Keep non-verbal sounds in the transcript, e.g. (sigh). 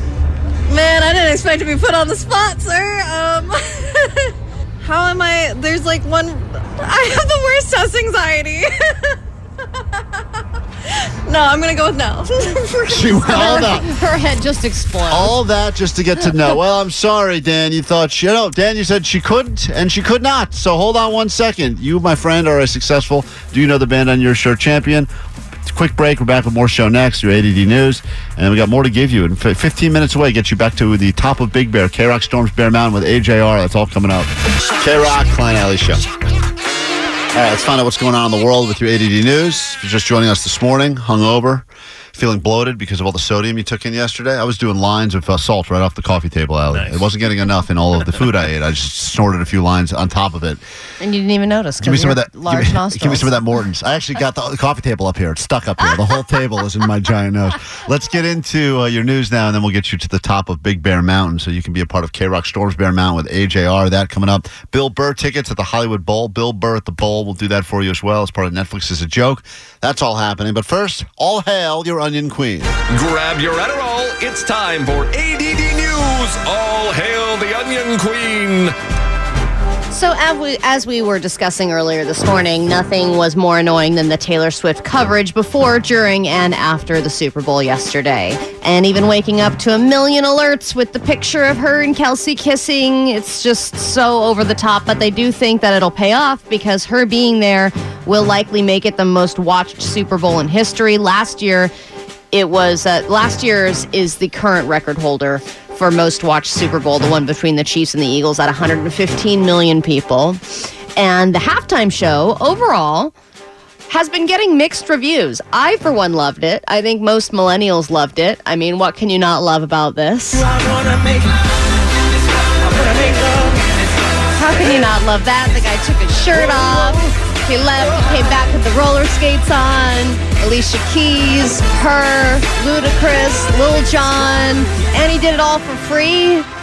Man, I didn't expect to be put on the spot, sir. Um (laughs) How am I there's like one I have the worst test anxiety. (laughs) no, I'm gonna go with no. (laughs) She went all (laughs) out. Her head just explodes. All that just to get to know. Well, I'm sorry, Dan. You thought she. No, Dan, you said she couldn't, and she could not. So hold on one second. You, my friend, are a successful Do You Know the Band on Your Show champion. Quick break. We're back with more show next, your ADD news. And we got more to give you. And 15 minutes away, get you back to the top of Big Bear, K Rock Storms Bear Mountain with AJR. That's all coming up. K Rock, Klein Alley Show. All right, let's find out what's going on in the world with your ADD news. If you're just joining us this morning, hungover, feeling bloated because of all the sodium you took in yesterday, I was doing lines of uh, salt right off the coffee table, Allie. It wasn't getting enough in all of the food I ate. I just snorted a few lines on top of it. And you didn't even notice. Give me 'cause some of your that. Large (laughs) give, me, nostrils. give me some of that Morton's. I actually got the, the coffee table up here. It's stuck up here. The whole table is in my giant nose. Let's get into uh, your news now, and then we'll get you to the top of Big Bear Mountain, so you can be a part of K Rock Storms Bear Mountain with AJR. That coming up. Bill Burr tickets at the Hollywood Bowl. Bill Burr at the Bowl. We'll do that for you as well as part of Netflix is a joke. That's all happening. But first, all hail your Onion Queen. Grab your Adderall. It's time for ADD News. All hail the Onion Queen. So, as we, as we were discussing earlier this morning, nothing was more annoying than the Taylor Swift coverage before, during, and after the Super Bowl yesterday. And even waking up to a million alerts with the picture of her and Kelsey kissing, it's just so over the top. But they do think that it'll pay off because her being there will likely make it the most watched Super Bowl in history. Last year, it was uh, last year's is the current record holder for most watched Super Bowl, the one between the Chiefs and the Eagles at 115 million people. And the halftime show overall has been getting mixed reviews. I, for one, loved it. I think most millennials loved it. I mean, what can you not love about this? How can you not love that? The guy took his shirt off. He left, he came back with the roller skates on. Alicia Keys, her, Ludacris, Lil Jon, and he did it all for free.